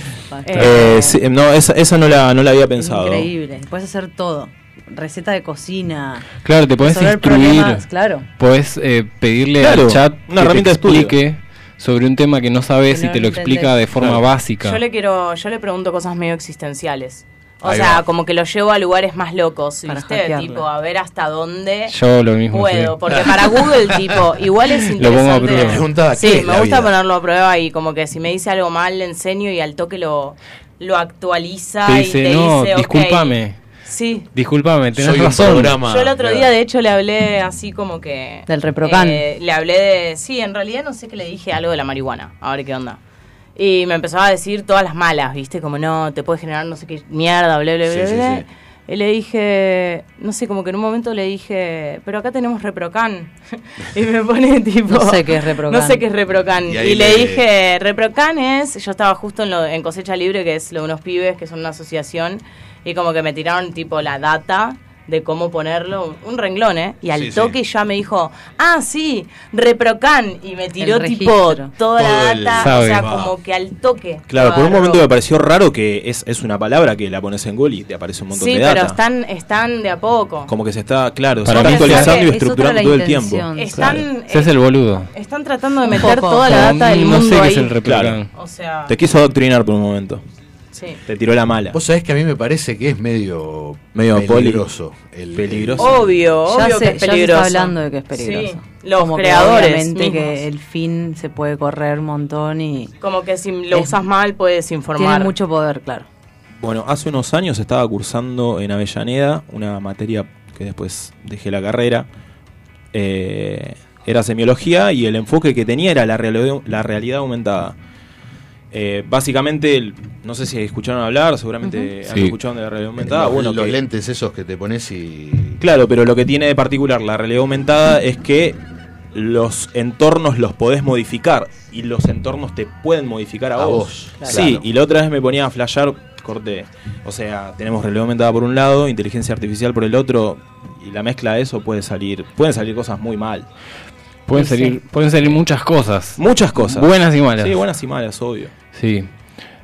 Eh, Eh, sí, no, esa, esa no, la, no la había pensado. Increíble. Puedes hacer todo. Receta de cocina. Claro, te podés instruir, problemas, claro. podés eh, pedirle Claro, al chat una que herramienta de te estudio. explique sobre un tema que no sabes Que y no te lo lo explica de forma Claro. básica. Yo le quiero, yo le pregunto cosas medio existenciales. O Ahí sea, va. como que lo llevo a lugares más locos, Para ¿viste? Tipo, a ver hasta dónde Yo lo mismo. puedo. sí. Porque para Google, tipo, igual es Lo pongo a interesante. prueba. Me preguntaba, ¿qué Sí, me gusta vida? ponerlo a prueba y como que si me dice algo mal, le enseño y al toque lo, lo actualiza Te y dice, te no, dice, ok". discúlpame, Sí. discúlpame, tenés Soy un razón. programa. Yo el otro día, de hecho, le hablé así como que... Del reprocan. eh, le hablé de... Sí, en realidad no sé qué le dije algo de la marihuana. A ver qué onda. Y me empezaba a decir todas las malas, ¿viste? Como no, te puede generar no sé qué mierda, bla, bla, bla, Sí, sí, sí. Y le dije, no sé, como que en un momento le dije, pero acá tenemos Reprocan. y me pone tipo... No sé qué es Reprocan. No sé qué es Reprocan. Y le, le- dije, Reprocan es, yo estaba justo en, lo, en Cosecha Libre, que es lo de unos pibes, que son una asociación, y como que me tiraron tipo la data de cómo ponerlo, un, renglón, ¿eh? Y al Sí, sí. toque ya me dijo, ah, sí, Reprocan, y me tiró tipo toda Todo la el- data, o sea, Sabe. como que al toque. Claro, por un momento me pareció raro que es, es una palabra que la pones en Google y te aparece un montón Sí, de pero data. están, están de a poco. Como que se está, claro, Para se está mí actualizando y estructurando todo el tiempo. Están, Claro. Se hace el boludo. están tratando de meter toda la data del no mundo sé qué ahí. es el. O sea, Te quiso adoctrinar por un momento. Sí. Te tiró la mala. Vos sabés que a mí me parece que es medio, Medio peligroso. el- Peligroso. Obvio, Ya obvio se, que es ya se está hablando de que es peligroso. Sí, los Como que creadores obviamente mismos. que el fin se puede correr un montón y Como que si lo Es- usas mal puedes tiene informar. mucho poder, claro. Bueno, hace unos años estaba cursando en Avellaneda una materia que después dejé la carrera. Eh, era semiología y el enfoque que tenía era la realidad, la realidad aumentada. Eh, básicamente, el- no sé si escucharon hablar, seguramente han Sí. escuchado de la realidad aumentada. los, bueno, los que- lentes esos que te pones y... Claro, pero lo que tiene de particular la realidad aumentada es que los entornos los podés modificar y los entornos te pueden modificar a, A vos. vos, Sí, y la otra vez me ponía a flashear, corté. O sea, tenemos realidad aumentada por un lado, inteligencia artificial por el otro, y la mezcla de eso puede salir, pueden salir cosas muy mal. Pueden Sí, salir, pueden salir muchas cosas. Muchas cosas. Buenas y malas. Sí, buenas y malas, obvio. Sí.